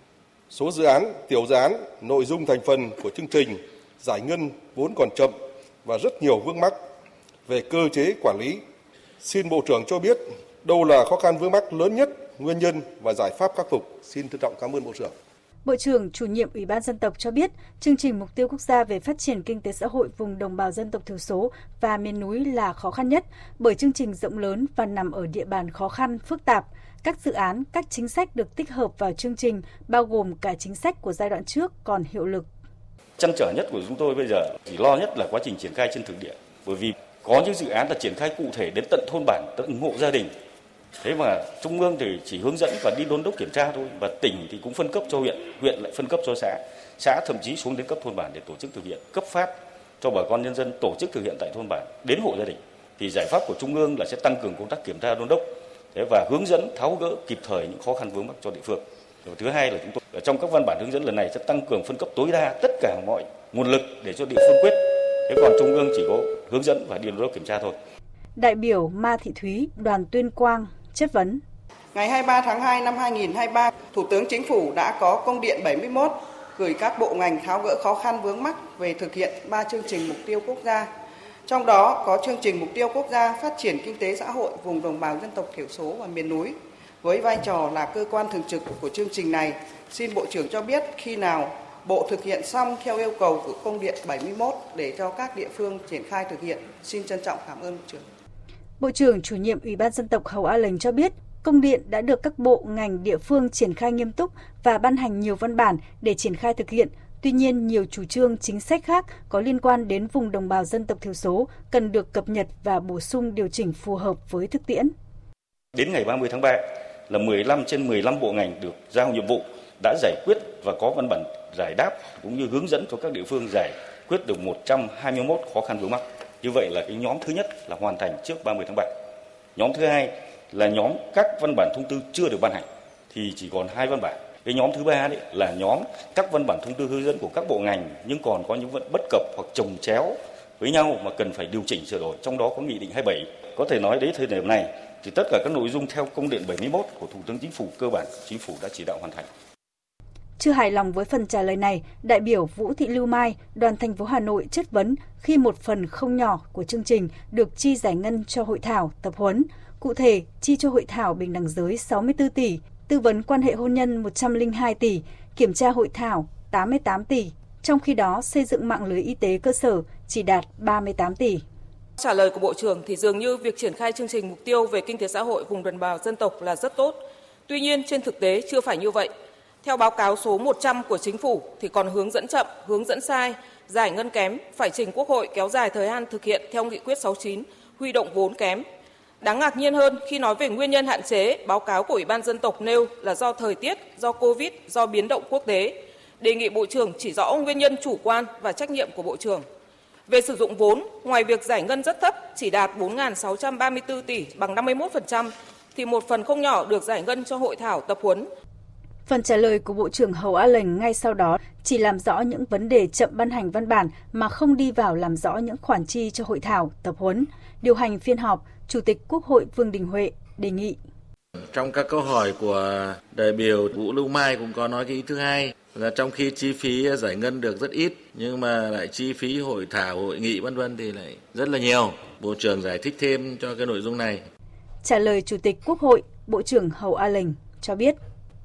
số dự án, tiểu dự án, nội dung thành phần của chương trình giải ngân vốn còn chậm và rất nhiều vướng mắc về cơ chế quản lý. Xin Bộ trưởng cho biết đâu là khó khăn vướng mắc lớn nhất, nguyên nhân và giải pháp khắc phục. Xin trân trọng cảm ơn Bộ trưởng. Bộ trưởng chủ nhiệm Ủy ban dân tộc cho biết, chương trình mục tiêu quốc gia về phát triển kinh tế xã hội vùng đồng bào dân tộc thiểu số và miền núi là khó khăn nhất bởi chương trình rộng lớn và nằm ở địa bàn khó khăn, phức tạp. Các dự án, các chính sách được tích hợp vào chương trình bao gồm cả chính sách của giai đoạn trước còn hiệu lực. Chăn trở nhất của chúng tôi bây giờ chỉ lo nhất là quá trình triển khai trên thực địa. Bởi vì có những dự án là triển khai cụ thể đến tận thôn bản, tận hộ gia đình. Thế mà Trung ương thì chỉ hướng dẫn và đi đôn đốc kiểm tra thôi. Và tỉnh thì cũng phân cấp cho huyện, huyện lại phân cấp cho xã. Xã thậm chí xuống đến cấp thôn bản để tổ chức thực hiện, cấp phát cho bà con nhân dân tổ chức thực hiện tại thôn bản đến hộ gia đình. Thì giải pháp của Trung ương là sẽ tăng cường công tác kiểm tra đôn đốc thế và hướng dẫn tháo gỡ kịp thời những khó khăn vướng mắc cho địa phương. Và thứ hai là chúng tôi ở trong các văn bản hướng dẫn lần này sẽ tăng cường phân cấp tối đa tất cả mọi nguồn lực để cho địa phương quyết. Thế còn trung ương chỉ có hướng dẫn và đi đốc kiểm tra thôi. Đại biểu Ma Thị Thúy, đoàn Tuyên Quang chất vấn. Ngày 23 tháng 2 năm 2023, Thủ tướng Chính phủ đã có công điện 71 gửi các bộ ngành tháo gỡ khó khăn vướng mắc về thực hiện ba chương trình mục tiêu quốc gia trong đó có chương trình mục tiêu quốc gia phát triển kinh tế xã hội vùng đồng bào dân tộc thiểu số và miền núi. Với vai trò là cơ quan thường trực của chương trình này, xin Bộ trưởng cho biết khi nào Bộ thực hiện xong theo yêu cầu của công điện 71 để cho các địa phương triển khai thực hiện. Xin trân trọng cảm ơn Bộ trưởng. Bộ trưởng chủ nhiệm Ủy ban dân tộc Hầu A Lệnh cho biết, công điện đã được các bộ ngành địa phương triển khai nghiêm túc và ban hành nhiều văn bản để triển khai thực hiện, Tuy nhiên, nhiều chủ trương chính sách khác có liên quan đến vùng đồng bào dân tộc thiểu số cần được cập nhật và bổ sung điều chỉnh phù hợp với thực tiễn. Đến ngày 30 tháng 3 là 15 trên 15 bộ ngành được giao nhiệm vụ đã giải quyết và có văn bản giải đáp cũng như hướng dẫn cho các địa phương giải quyết được 121 khó khăn vướng mắc. Như vậy là cái nhóm thứ nhất là hoàn thành trước 30 tháng 7. Nhóm thứ hai là nhóm các văn bản thông tư chưa được ban hành, thì chỉ còn hai văn bản cái nhóm thứ ba đấy là nhóm các văn bản thông tư hướng dẫn của các bộ ngành, nhưng còn có những vẫn bất cập hoặc trồng chéo với nhau mà cần phải điều chỉnh sửa đổi trong đó có nghị định 27 có thể nói đến thời điểm này, thì tất cả các nội dung theo công điện 71 của Thủ tướng Chính phủ cơ bản, Chính phủ đã chỉ đạo hoàn thành. Chưa hài lòng với phần trả lời này, đại biểu Vũ Thị Lưu Mai, đoàn thành phố Hà Nội chất vấn khi một phần không nhỏ của chương trình được chi giải ngân cho hội thảo, tập huấn. Cụ thể, chi cho hội thảo bình đẳng giới 64 tỷ, tư vấn quan hệ hôn nhân 102 tỷ, kiểm tra hội thảo 88 tỷ, trong khi đó xây dựng mạng lưới y tế cơ sở chỉ đạt 38 tỷ. Trả lời của Bộ trưởng thì dường như việc triển khai chương trình mục tiêu về kinh tế xã hội vùng đồng bào dân tộc là rất tốt. Tuy nhiên trên thực tế chưa phải như vậy. Theo báo cáo số 100 của chính phủ thì còn hướng dẫn chậm, hướng dẫn sai, giải ngân kém, phải trình Quốc hội kéo dài thời gian thực hiện theo nghị quyết 69, huy động vốn kém, Đáng ngạc nhiên hơn khi nói về nguyên nhân hạn chế, báo cáo của Ủy ban dân tộc nêu là do thời tiết, do Covid, do biến động quốc tế. Đề nghị Bộ trưởng chỉ rõ nguyên nhân chủ quan và trách nhiệm của Bộ trưởng. Về sử dụng vốn, ngoài việc giải ngân rất thấp, chỉ đạt 4.634 tỷ bằng 51%, thì một phần không nhỏ được giải ngân cho hội thảo tập huấn. Phần trả lời của Bộ trưởng Hầu A Lệnh ngay sau đó chỉ làm rõ những vấn đề chậm ban hành văn bản mà không đi vào làm rõ những khoản chi cho hội thảo, tập huấn. Điều hành phiên họp, Chủ tịch Quốc hội Vương Đình Huệ đề nghị. Trong các câu hỏi của đại biểu Vũ Lưu Mai cũng có nói cái ý thứ hai là trong khi chi phí giải ngân được rất ít nhưng mà lại chi phí hội thảo hội nghị vân vân thì lại rất là nhiều bộ trưởng giải thích thêm cho cái nội dung này trả lời chủ tịch quốc hội bộ trưởng hầu a lệnh cho biết